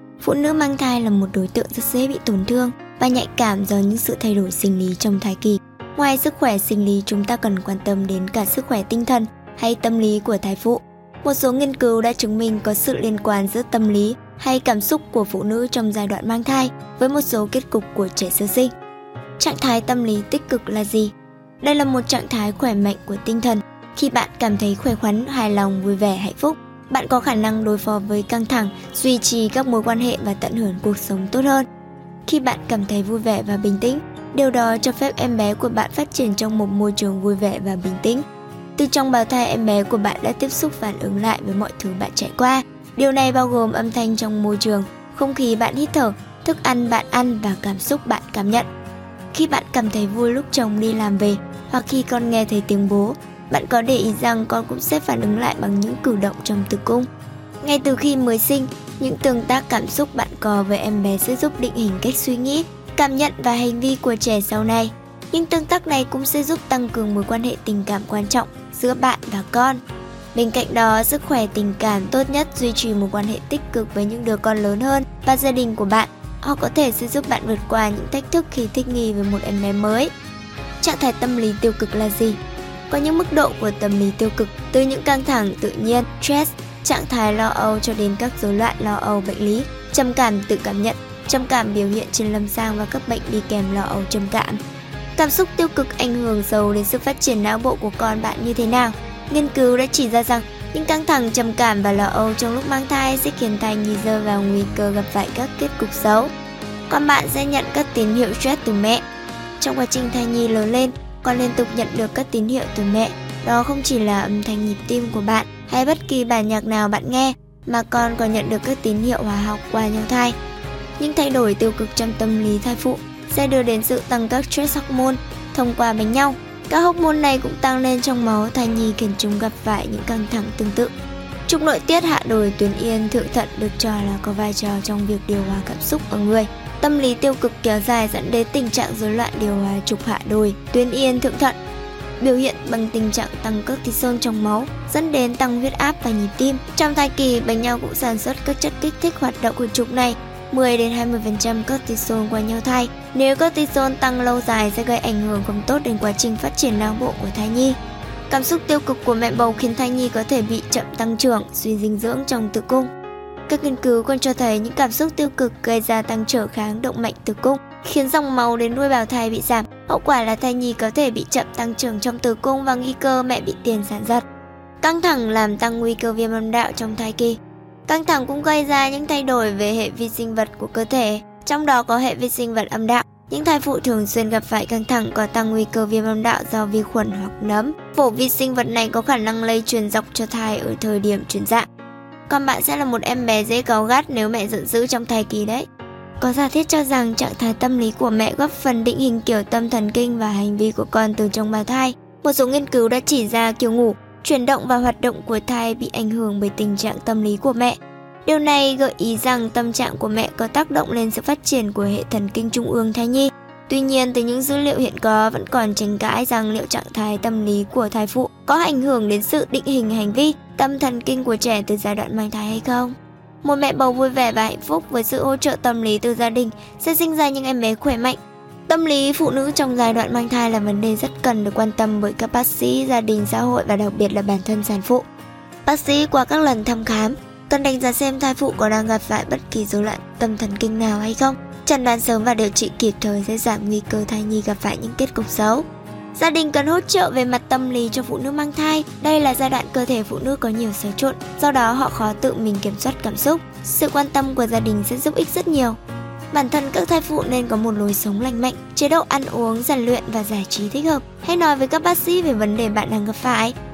Phụ nữ mang thai là một đối tượng rất dễ bị tổn thương và nhạy cảm do những sự thay đổi sinh lý trong thai kỳ. Ngoài sức khỏe sinh lý, chúng ta cần quan tâm đến cả sức khỏe tinh thần hay tâm lý của thai phụ. Một số nghiên cứu đã chứng minh có sự liên quan giữa tâm lý hay cảm xúc của phụ nữ trong giai đoạn mang thai với một số kết cục của trẻ sơ sinh. Trạng thái tâm lý tích cực là gì? Đây là một trạng thái khỏe mạnh của tinh thần. Khi bạn cảm thấy khỏe khoắn, hài lòng, vui vẻ, hạnh phúc, bạn có khả năng đối phó với căng thẳng, duy trì các mối quan hệ và tận hưởng cuộc sống tốt hơn. Khi bạn cảm thấy vui vẻ và bình tĩnh, điều đó cho phép em bé của bạn phát triển trong một môi trường vui vẻ và bình tĩnh. Từ trong bào thai em bé của bạn đã tiếp xúc phản ứng lại với mọi thứ bạn trải qua. Điều này bao gồm âm thanh trong môi trường, không khí bạn hít thở, thức ăn bạn ăn và cảm xúc bạn cảm nhận. Khi bạn cảm thấy vui lúc chồng đi làm về hoặc khi con nghe thấy tiếng bố, bạn có để ý rằng con cũng sẽ phản ứng lại bằng những cử động trong tử cung. Ngay từ khi mới sinh, những tương tác cảm xúc bạn có với em bé sẽ giúp định hình cách suy nghĩ, cảm nhận và hành vi của trẻ sau này. những tương tác này cũng sẽ giúp tăng cường mối quan hệ tình cảm quan trọng giữa bạn và con. Bên cạnh đó, sức khỏe tình cảm tốt nhất duy trì một quan hệ tích cực với những đứa con lớn hơn và gia đình của bạn. Họ có thể sẽ giúp bạn vượt qua những thách thức khi thích nghi với một em bé mới. Trạng thái tâm lý tiêu cực là gì? Có những mức độ của tâm lý tiêu cực từ những căng thẳng tự nhiên, stress, trạng thái lo âu cho đến các rối loạn lo âu bệnh lý, trầm cảm tự cảm nhận, trầm cảm biểu hiện trên lâm sàng và các bệnh đi kèm lo âu trầm cảm. Cảm xúc tiêu cực ảnh hưởng sâu đến sự phát triển não bộ của con bạn như thế nào? Nghiên cứu đã chỉ ra rằng những căng thẳng, trầm cảm và lo âu trong lúc mang thai sẽ khiến thai nhi rơi vào nguy cơ gặp phải các kết cục xấu. Con bạn sẽ nhận các tín hiệu stress từ mẹ. Trong quá trình thai nhi lớn lên, con liên tục nhận được các tín hiệu từ mẹ. Đó không chỉ là âm thanh nhịp tim của bạn hay bất kỳ bản nhạc nào bạn nghe, mà con còn nhận được các tín hiệu hóa học qua nhau thai. Những thay đổi tiêu cực trong tâm lý thai phụ sẽ đưa đến sự tăng các stress hormone thông qua bánh nhau. Các hormone này cũng tăng lên trong máu thai nhi khiến chúng gặp phải những căng thẳng tương tự. Trục nội tiết hạ đồi tuyến yên thượng thận được cho là có vai trò trong việc điều hòa cảm xúc ở người. Tâm lý tiêu cực kéo dài dẫn đến tình trạng rối loạn điều hòa trục hạ đồi, tuyến yên thượng thận, biểu hiện bằng tình trạng tăng cortisol trong máu, dẫn đến tăng huyết áp và nhịp tim. Trong thai kỳ, bệnh nhau cũng sản xuất các chất kích thích hoạt động của trục này, 10 đến 20% cortisol qua nhau thai. Nếu cortisol tăng lâu dài sẽ gây ảnh hưởng không tốt đến quá trình phát triển não bộ của thai nhi. Cảm xúc tiêu cực của mẹ bầu khiến thai nhi có thể bị chậm tăng trưởng, suy dinh dưỡng trong tử cung. Các nghiên cứu còn cho thấy những cảm xúc tiêu cực gây ra tăng trở kháng động mạch tử cung, khiến dòng máu đến nuôi bào thai bị giảm. Hậu quả là thai nhi có thể bị chậm tăng trưởng trong tử cung và nguy cơ mẹ bị tiền sản giật. Căng thẳng làm tăng nguy cơ viêm âm đạo trong thai kỳ. Căng thẳng cũng gây ra những thay đổi về hệ vi sinh vật của cơ thể, trong đó có hệ vi sinh vật âm đạo. Những thai phụ thường xuyên gặp phải căng thẳng có tăng nguy cơ viêm âm đạo do vi khuẩn hoặc nấm. Phổ vi sinh vật này có khả năng lây truyền dọc cho thai ở thời điểm chuyển dạ. Còn bạn sẽ là một em bé dễ cáu gắt nếu mẹ giận dữ trong thai kỳ đấy. Có giả thiết cho rằng trạng thái tâm lý của mẹ góp phần định hình kiểu tâm thần kinh và hành vi của con từ trong bào thai. Một số nghiên cứu đã chỉ ra kiểu ngủ, chuyển động và hoạt động của thai bị ảnh hưởng bởi tình trạng tâm lý của mẹ. Điều này gợi ý rằng tâm trạng của mẹ có tác động lên sự phát triển của hệ thần kinh trung ương thai nhi. Tuy nhiên, từ những dữ liệu hiện có vẫn còn tranh cãi rằng liệu trạng thái tâm lý của thai phụ có ảnh hưởng đến sự định hình hành vi, tâm thần kinh của trẻ từ giai đoạn mang thai hay không. Một mẹ bầu vui vẻ và hạnh phúc với sự hỗ trợ tâm lý từ gia đình sẽ sinh ra những em bé khỏe mạnh. Tâm lý phụ nữ trong giai đoạn mang thai là vấn đề rất cần được quan tâm bởi các bác sĩ, gia đình, xã hội và đặc biệt là bản thân sản phụ. Bác sĩ qua các lần thăm khám cần đánh giá xem thai phụ có đang gặp phải bất kỳ rối loạn tâm thần kinh nào hay không. Chẩn đoán sớm và điều trị kịp thời sẽ giảm nguy cơ thai nhi gặp phải những kết cục xấu. Gia đình cần hỗ trợ về mặt tâm lý cho phụ nữ mang thai. Đây là giai đoạn cơ thể phụ nữ có nhiều xáo trộn, do đó họ khó tự mình kiểm soát cảm xúc. Sự quan tâm của gia đình sẽ giúp ích rất nhiều. Bản thân các thai phụ nên có một lối sống lành mạnh, chế độ ăn uống, rèn luyện và giải trí thích hợp. Hãy nói với các bác sĩ về vấn đề bạn đang gặp phải.